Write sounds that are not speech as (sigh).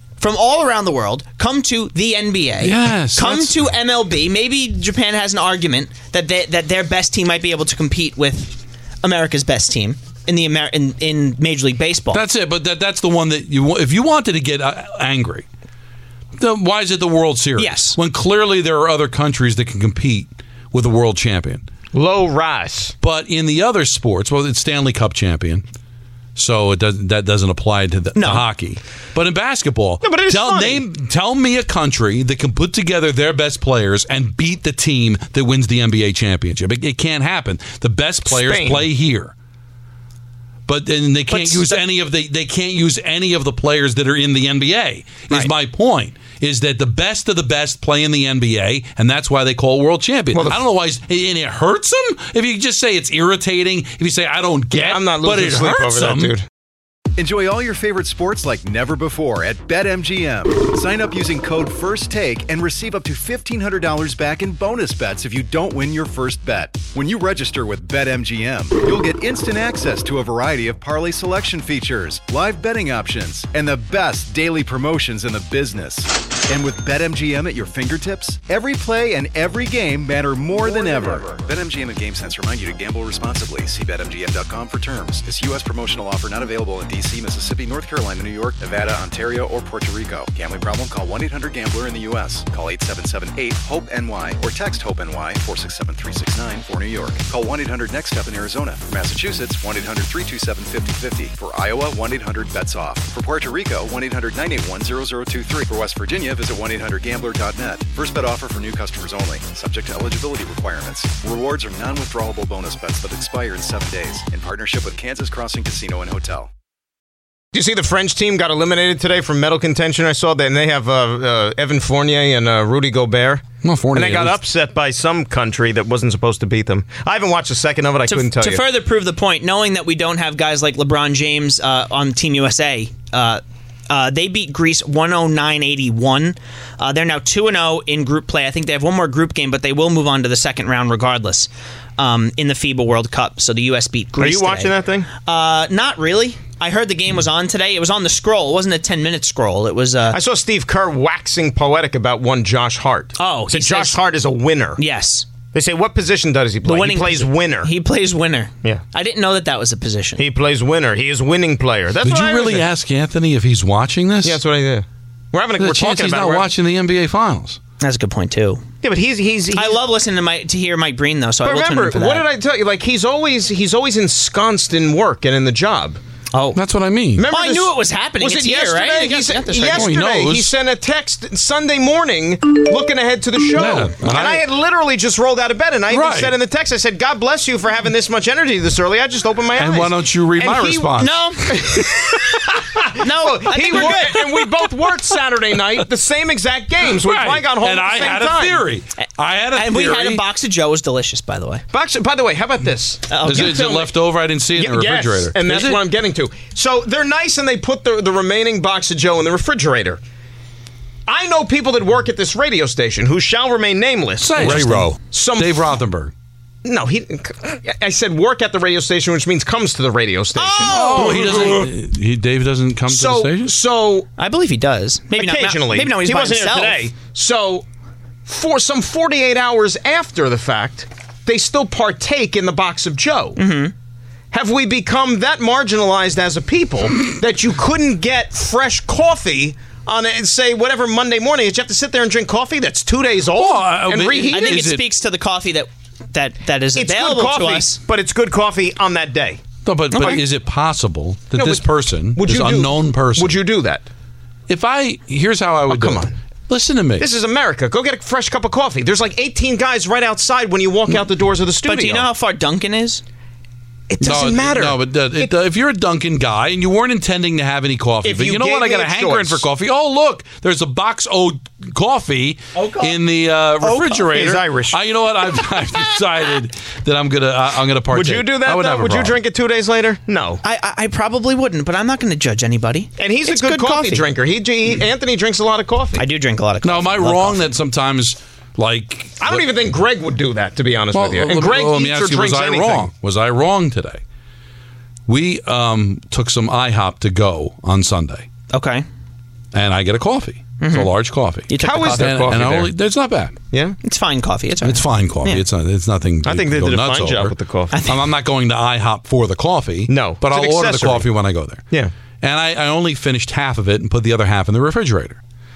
from all around the world, come to the NBA. Yes, Come that's- to MLB. Maybe Japan has an argument that they, that their best team might be able to compete with America's best team in the Amer- in, in Major League Baseball. That's it. But that, that's the one that you if you wanted to get uh, angry, then why is it the World Series? Yes. When clearly there are other countries that can compete with a world champion. Low rise. But in the other sports, well, it's Stanley Cup champion. So it does, that doesn't apply to, the, to hockey, but in basketball, No, but it is tell funny. name tell me a country that can put together their best players and beat the team that wins the NBA championship. It, it can't happen. The best players Spain. play here, but then they can't use any of the they can't use any of the players that are in the NBA. Is my point is that the best of the best play in the NBA, and that's why they call it world champion. I don't know why, it's- and it hurts them. If you just say it's irritating, if you say I don't get, I'm not but losing it sleep hurts over them. that, dude. Enjoy all your favorite sports like never before at BetMGM. Sign up using code FIRSTTAKE and receive up to $1,500 back in bonus bets if you don't win your first bet. When you register with BetMGM, you'll get instant access to a variety of parlay selection features, live betting options, and the best daily promotions in the business. And with BetMGM at your fingertips, every play and every game matter more, than, ever. BetMGM and GameSense remind you to gamble responsibly. See BetMGM.com for terms. This U.S. promotional offer not available in D.C., Mississippi, North Carolina, New York, Nevada, Ontario, or Puerto Rico. Gambling problem? Call 1 800 Gambler in the U.S. Call 877 8 HOPE NY or text HOPE NY 467 369 for New York. Call 1 800 NEXT STEP in Arizona. For Massachusetts, 1 800 327 5050. For Iowa, 1 800 BETS OFF. For Puerto Rico, 1 800 981 0023. For West Virginia, visit 1 800 Gambler.net. First bet offer for new customers only, subject to eligibility requirements. Rewards are non withdrawable bonus bets that expire in seven days in partnership with Kansas Crossing Casino and Hotel. Do you see the French team got eliminated today from medal contention? I saw that, and they have uh, uh, Evan Fournier and uh, Rudy Gobert. Well, Fournier and they got is- upset by some country that wasn't supposed to beat them. I haven't watched a second of it. I to, couldn't tell to you. further prove the point, knowing that we don't have guys like LeBron James uh, on Team USA, uh, uh, they beat Greece 109-81. Uh, they're now 2-0 in group play. I think they have one more group game, but they will move on to the second round regardless um, in the FIBA World Cup. So the U.S. beat Are Greece you watching today. that thing? Uh, not really. I heard the game was on today. It was on the scroll. It wasn't a 10-minute scroll. It was... Uh, I saw Steve Kerr waxing poetic about one Josh Hart. Oh, so he Josh says- Hart is a winner. yes. They say what position does he play? He plays posi- winner. He plays winner. Yeah. I didn't know that that was a position. He plays winner. He is winning player. That's Did what you I really think. ask Anthony if he's watching this? Yeah, that's what I did. We're having a, There's we're a chance talking he's about not it. watching the NBA Finals. That's a good point, too. Yeah, but he's he's. he's I love listening to my to hear Mike Breen though. So I But will tune remember, in for that. what did I tell you? Like he's always he's always ensconced in work and in the job. Oh, That's what I mean. Remember Well, I this- knew it was happening. Was It's it here, yesterday? right? I He got- said- got this right. yesterday, Well, he he, knows. sent a text Sunday morning, looking ahead to the show, Yeah, and and I, I- had literally just rolled out of bed, and I even Right. said in the text, I said, "God bless you for having this much energy this early." I just opened my eyes. And why don't you read And my he- response? No. (laughs) no. I He think we're worked, good. and we both worked Saturday night, the same exact games. We Right. I got home and at the I same had time. a theory. I had a And we theory. had a box of Joe. It was delicious, by the way. But actually, by the way, how about this? Is, You it, is tell it me- left over? I didn't see it in the Ye- yes, refrigerator. and Is that's it? what I'm getting to. So they're nice and they put the, the remaining box of Joe in the refrigerator. I know people that work at this radio station who shall remain nameless. Ray Rowe, Some- Dave Rothenberg. No, he. I said work at the radio station, which means comes to the radio station. Oh, he doesn't. He, Dave doesn't come to the so station. so I believe he does. Maybe not- occasionally. Not, maybe not. when He's he by wasn't himself. here today. So for some 48 hours after the fact, they still partake in the box of Joe. Mm-hmm. Have we become that marginalized as a people (laughs) that you couldn't get fresh coffee on a, say whatever Monday morning? That you have to sit there and drink coffee that's two days old Well, I- and I- reheat uh, I it? think it Is it- speaks to the coffee that that that is It's available good coffee, to us. but it's good coffee on that day. No, but, but Okay. is it possible that No, this but person, would this you do- unknown person, Would you do that? If I here's how I would come do it. on. Listen to me. This is America. Go get a fresh cup of coffee. There's like 18 guys right outside when you walk out the doors of the studio. But do you know how far Duncan is? It doesn't no, matter. No, but uh, it, uh, if you're a Dunkin' guy and you weren't intending to have any coffee, If but you you, know what? gave I got me a a hankering choice. for coffee. Oh, look, there's a box of coffee in the uh, coffee is refrigerator. Irish. Uh, you know what? I've, (laughs) I've decided that I'm gonna uh, I'm gonna partake. Would you do that? I would though? have a would you problem. drink it two days later? No. I, I, I probably wouldn't, but I'm not going to judge anybody. And he's It's a good, good coffee, Mm-hmm. coffee. drinker. He, he Anthony drinks a lot of coffee. I do drink a lot of coffee. No, am I Love wrong coffee. that sometimes like I don't even think Greg would do that, to be honest with you. let And me- Greg let me eats ask or you, was drinks I anything. wrong? Was I wrong today? We um, took some IHOP to go on Sunday, Okay. and I get a coffee. It's Mm-hmm. a large coffee. You took How the is coffee. there and, coffee and I there? only, it's not bad. Yeah, It's fine coffee. It's, all It's right. fine coffee. Yeah. It's not, it's nothing. I think to they go did a nuts fine job over. with the coffee. I I'm- I'm not going to IHOP for the coffee. No, but it's I'll an order the accessory. coffee when I go there. Yeah. and I, I only finished half of it and put the other half in the refrigerator.